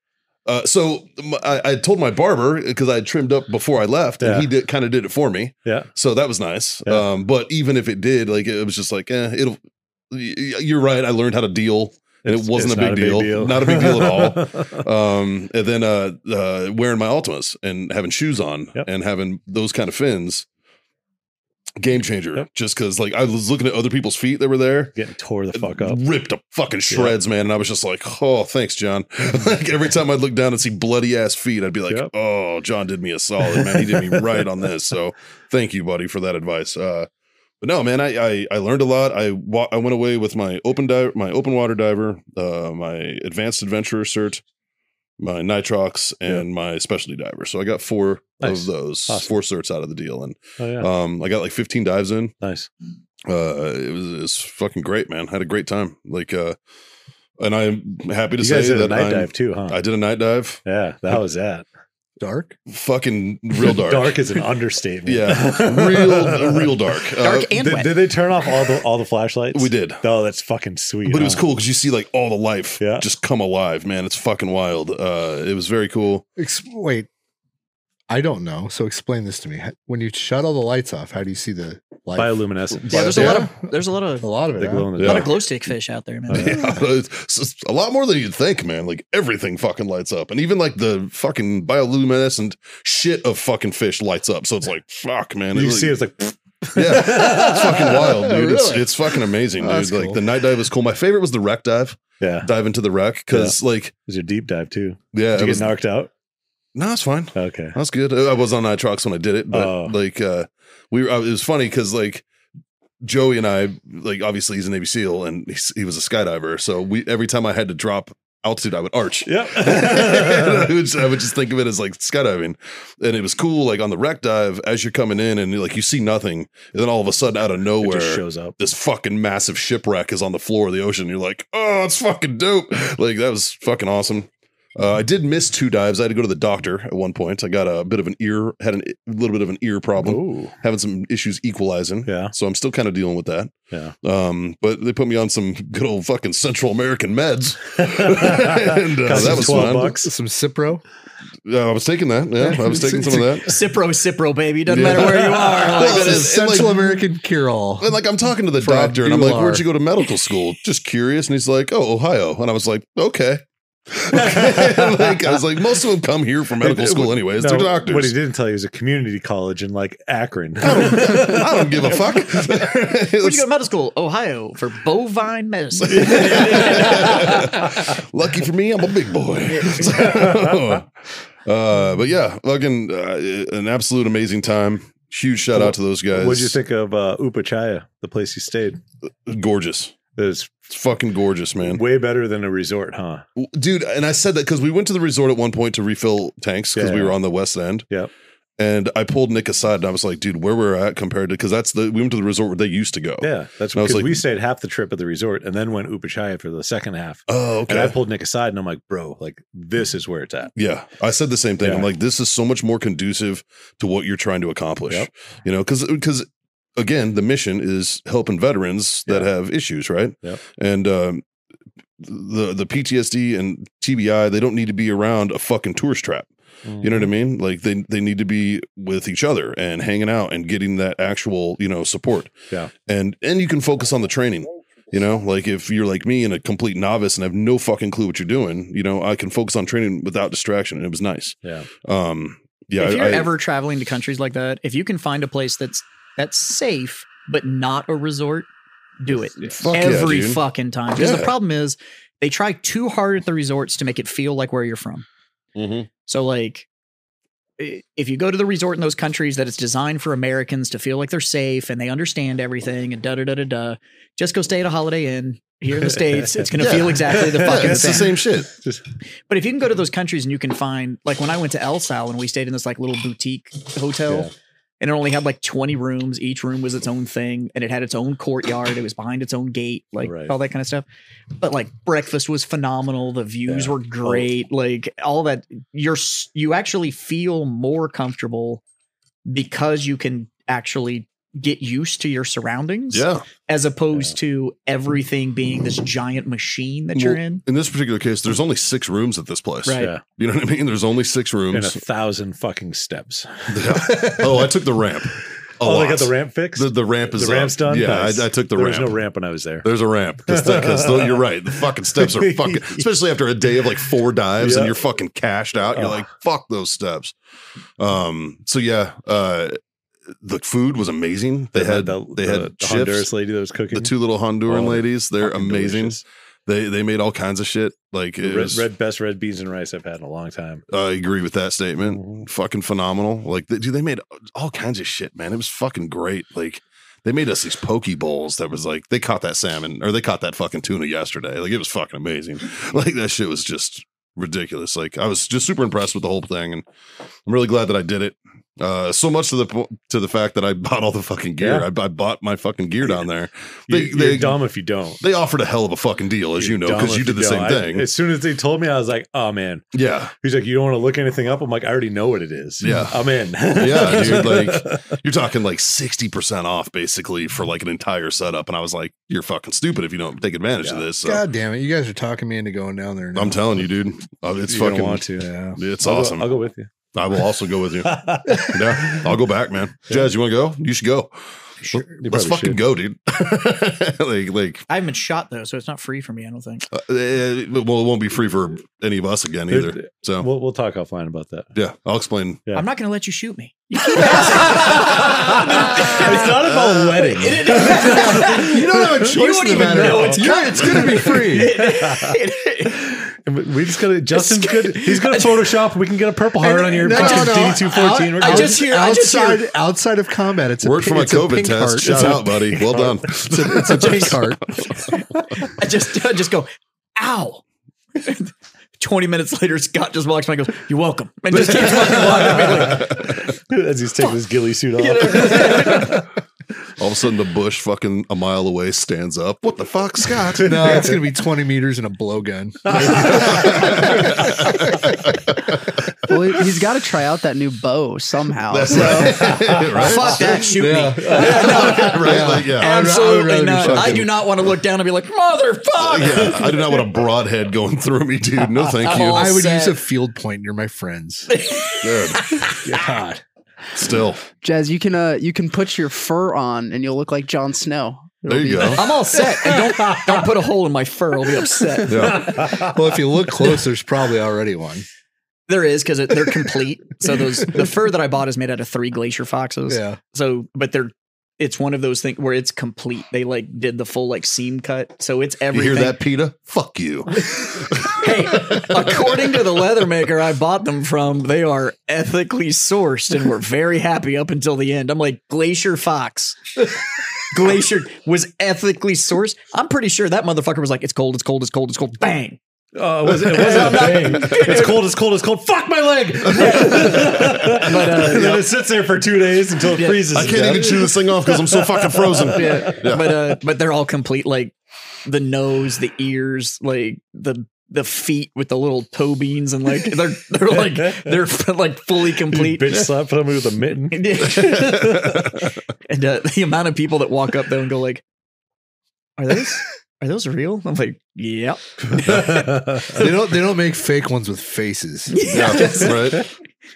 Uh, so m- I, I told my barber because I had trimmed up before I left, Yeah. and he did kind of did it for me. Yeah. So that was nice. Yeah. Um, but even if it did, like it was just like, eh, it'll. y- y- You're right. I learned how to deal, and It's- it wasn't a it's big, not deal. Not a big deal at all. Um, and then uh, uh, wearing my Ultimas and having shoes on Yep. and having those kind of fins, game changer. Yep. Just because like I was looking at other people's feet that were there, Getting tore the fuck up. ripped to fucking shreds, man. And I was just like, oh, thanks, John. like every time I'd look down and see bloody ass feet, I'd be like, Yep. oh, John did me a solid, man. He did me right on this. So thank you, buddy, for that advice. Uh, but no, man, I, I I learned a lot. I wa- I went away with my open diver, my open water diver, uh, my advanced adventurer cert, my nitrox, and my specialty diver. So I got four Nice. of those Awesome. four certs out of the deal, and Oh yeah. um, I got like 15 dives in nice. uh it was it's fucking great man had a great time like uh and i'm happy to You say guys did a that night I'm- dive too, huh? i did a night dive yeah. That was that. Dark? fucking real dark, dark is an understatement. yeah real real dark Uh, Dark and Did, wet. did they turn off all the all the flashlights? we did Oh, that's fucking sweet. but it was huh? cool because you see like all the life Yeah. just come alive man it's fucking wild uh it was very cool Ex- wait. I don't know. So explain this to me. H- When you shut all the lights off, how do you see the light? Bioluminescent. yeah, there's a Yeah. lot of there's a lot of a lot of They it. glow Huh? in the Yeah. a lot of dark. glow stick fish out there, man. Oh, yeah it's, it's a lot more than you'd think man like everything fucking lights up and even like the fucking bioluminescent shit of fucking fish lights up so it's like fuck man You It really- see, it's like pfft, yeah It's fucking wild, dude. It's, Really? it's fucking amazing, Oh, dude. that's like cool. the night dive was cool. My favorite was the wreck dive, yeah. It dive into the wreck, because like was your deep dive too. yeah, Did it you was, get knocked out? no, it's fine. Okay. That's good. I I was on nitrox when I did it, but Oh. like uh we were. It was funny because like Joey and I, like obviously he's a Navy SEAL and he's, he was a skydiver, so we every time I had to drop altitude, I would arch. I, Yep. would just, I would just think of it as like skydiving. And it was cool, like on the wreck dive, as you're coming in and like you see nothing. And then all of a sudden, out of it nowhere, just shows up. this fucking massive shipwreck is on the floor of the ocean. You're like, oh, it's fucking dope. Like that was fucking awesome. Uh, I did miss two dives. I had to go to the doctor at one point. I got a bit of an ear, had an, a little bit of an ear problem, Ooh. having some issues equalizing. Yeah. So I'm still kind of dealing with that. Yeah. Um, but they put me on some good old fucking Central American meds. And, uh, Cost that us was 12 fun. bucks. Some Cipro. Uh, I was taking that. Yeah, I was taking some of that. Cipro, Cipro, baby. Doesn't Yeah. matter where you are. Like, Well, This is it's- and, like, Central American cure all. And like I'm talking to the For a doctor, and I'm like, Bular. "Where'd you go to medical school?" Just curious, and he's like, "Oh, Ohio," and I was like, "Okay." like I was like, most of them come here for medical school, anyways. No, They're doctors. Oh, What he didn't tell you is a community college in like Akron. I don't give a fuck. where'd you go to medical school? Ohio for bovine medicine. Lucky for me, I'm a big boy. So, uh, but yeah, fucking uh, an absolute amazing time. Huge shout out to those guys. What'd you think of uh, Upachaya, the place you stayed? Gorgeous. It's It's fucking gorgeous, man. way better than a resort, huh? Dude, and I said that because we went to the resort at one point to refill tanks because we Yeah. were on the west end. Yep. And I pulled Nick aside and I was like, dude, where we're at compared to because that's the we went to the resort where they used to go. Yeah, that's And I was because like- we stayed half the trip at the resort and then went Upachaya for the second half. Oh, And I okay. pulled Nick aside and I'm like, bro, like this is where it's at. Yeah, I said the same thing. I'm Yeah. like, this is so much more conducive to what you're trying to accomplish. Yep. You know, because because again, the mission is helping veterans that Yeah. have issues, right? Yep. And um, the the PTSD and TBI, they don't need to be around a fucking tourist trap. You Mm-hmm. know what I mean? Like they they need to be with each other and hanging out and getting that actual you know support. Yeah. And and you can focus on the training. You know, like if you're like me and a complete novice and have no fucking clue what you're doing, you know, I can focus on training without distraction. And it was nice. Yeah. Um. Yeah. if I- you're I- ever traveling to countries like that, if you can find a place that's that's safe but not a resort, do it Fuck yeah, every dude. fucking time. Because Yeah. the problem is they try too hard at the resorts to make it feel like where you're from. Mhm. So like. i- If you go to the resort in those countries that it's designed for Americans to feel like they're safe and they understand everything and da da da da da, just go stay at a Holiday Inn here in the states. It's going to Yeah. feel exactly the Yeah, fucking it's same. the same shit. But if you can go to those countries and you can find, like when I went to El Sal and we stayed in this like little boutique hotel, Yeah. and it only had like twenty rooms. Each room was its own thing, and it had its own courtyard. It was behind its own gate, like Right. all that kind of stuff. But like breakfast was phenomenal. The views Yeah. were great. Like all that, you're s- you actually feel more comfortable because you can actually get used to your surroundings Yeah. as opposed to everything being this giant machine that Well, you're in. In this particular case, there's only six rooms at this place. Right. Yeah. You know what I mean? There's only six And a rooms. thousand fucking steps. oh, I took the ramp. A oh, they lot. got the ramp fixed? The, the ramp is The ramp's up. done? Yeah, Nice. I, I took the there ramp. was no ramp when I was there. There's a ramp because you're right. The fucking steps are fucking, especially after a day of like four dives and Yeah. you're fucking cashed out. You're Ugh. like, fuck those steps. Um. So yeah, uh, the food was amazing. They The- had the- they the had Honduras chips. lady that was cooking. The two little Honduran Oh, ladies, they're Fucking amazing. delicious. They they made all kinds of shit. Like The it red, was- red best red beans and rice I've had in a long time. I agree with that statement. Mhm. Fucking phenomenal. Like, they, dude, they made all kinds of shit, man. It was fucking great. Like, they made us these poke bowls that was like, they caught that salmon or they caught that fucking tuna yesterday. Like, it was fucking amazing. Like, that shit was just ridiculous. Like, I was just super impressed with the whole thing. And I'm really glad that I did it. Uh, so much to the po- to the fact that I bought all the fucking gear. Yeah. I, I bought my fucking gear down there. You, They, are they, dumb if you don't. they offered a hell of a fucking deal, as You're you know, dumb because if you did the same don't. I- thing. as soon as they told me, I was like, oh man. yeah. He's like, you don't want to look anything up. I'm like, I already know what it is. Yeah. I'm in. yeah, dude. Like you're talking like sixty percent off basically for like an entire setup, and I was like, "You're fucking stupid if you don't take advantage of this." So God damn it! You guys are talking me into going down there. Now. I'm telling you, dude, uh, it's You're gonna fucking. want to. Yeah. It's I'll go- awesome. I'll go with you. I will also go with you. yeah, I'll go back, man. Jazz, you want to go? You should go. You Let's probably fucking should. go, dude. like, like, I haven't been shot though, so it's not free for me. I don't think. uh, eh, well, it won't be free for any of us again There- either. So, We'll, we'll talk offline about that. yeah, I'll explain. Yeah. I'm not going to let you shoot me. it's not about wedding. You don't have a choice don't in the even matter. know it's yeah, it's gonna be free. we just gotta. Justin's good. He's gonna Photoshop. We can get a purple heart on your no, fucking no, DD214. We're I good. just hear- I just hear- outside outside of combat. It's a Word pi- for my it's a COVID pink test. heart. Shout It's a- out, buddy. Well done. It's a pink heart. I just I just go, ow. Twenty minutes later, Scott just walks by and goes, "You're welcome," and just keeps walking. by. as he's taking his ghillie suit off. All of a a sudden, the bush fucking a mile away stands up. What the fuck, Scott? No, it's gonna be 20 meters and a blowgun. Well, he- he's got to try out that new bow somehow. That's so- right. Fuck that, shoot me. right? Like, yeah. I'd ra- Absolutely I'd rather not. I fucking- do not want to look down and be like, motherfucker. yeah, I do not want a broadhead going through me, dude. No, thank you. All I would set. use a field point near my friends. Dude, God. still, Jazz, you can uh, you can put your fur on and you'll look like Jon Snow. there you go. I'm all set. And don't don't put a hole in my fur. I'll be upset. Yeah. Well, if you look close, there's probably already one. There is because they're complete. So those the fur that I bought is made out of three glacier foxes. Yeah. So, but they're it's one of those things where it's complete. They like did the full like seam cut, so it's You everything. hear that, PETA? Fuck you. Hey, according to the leather maker I bought them from, they are ethically sourced and we're very happy up until the end. I'm like Glacier Fox. Glacier was ethically sourced. I'm pretty sure that motherfucker was like, "It's cold, it's cold, it's cold, it's cold." Bang. Uh, it wasn't, it wasn't a thing. It's cold, it's cold, it's cold. Fuck my leg. But uh, And then it sits there for two days until it freezes. I can't even chew this thing off because I'm so fucking frozen. yeah, but uh, but they're all complete. Like the nose, the ears, like the the feet with the little toe beans, and like they're they're like they're like fully You complete. bitch slap somebody with a mitten. and uh, the amount of people that walk up though and go like, "Are those are those real?" I'm like, "Yep." They don't they don't make fake ones with faces. Yeah, right.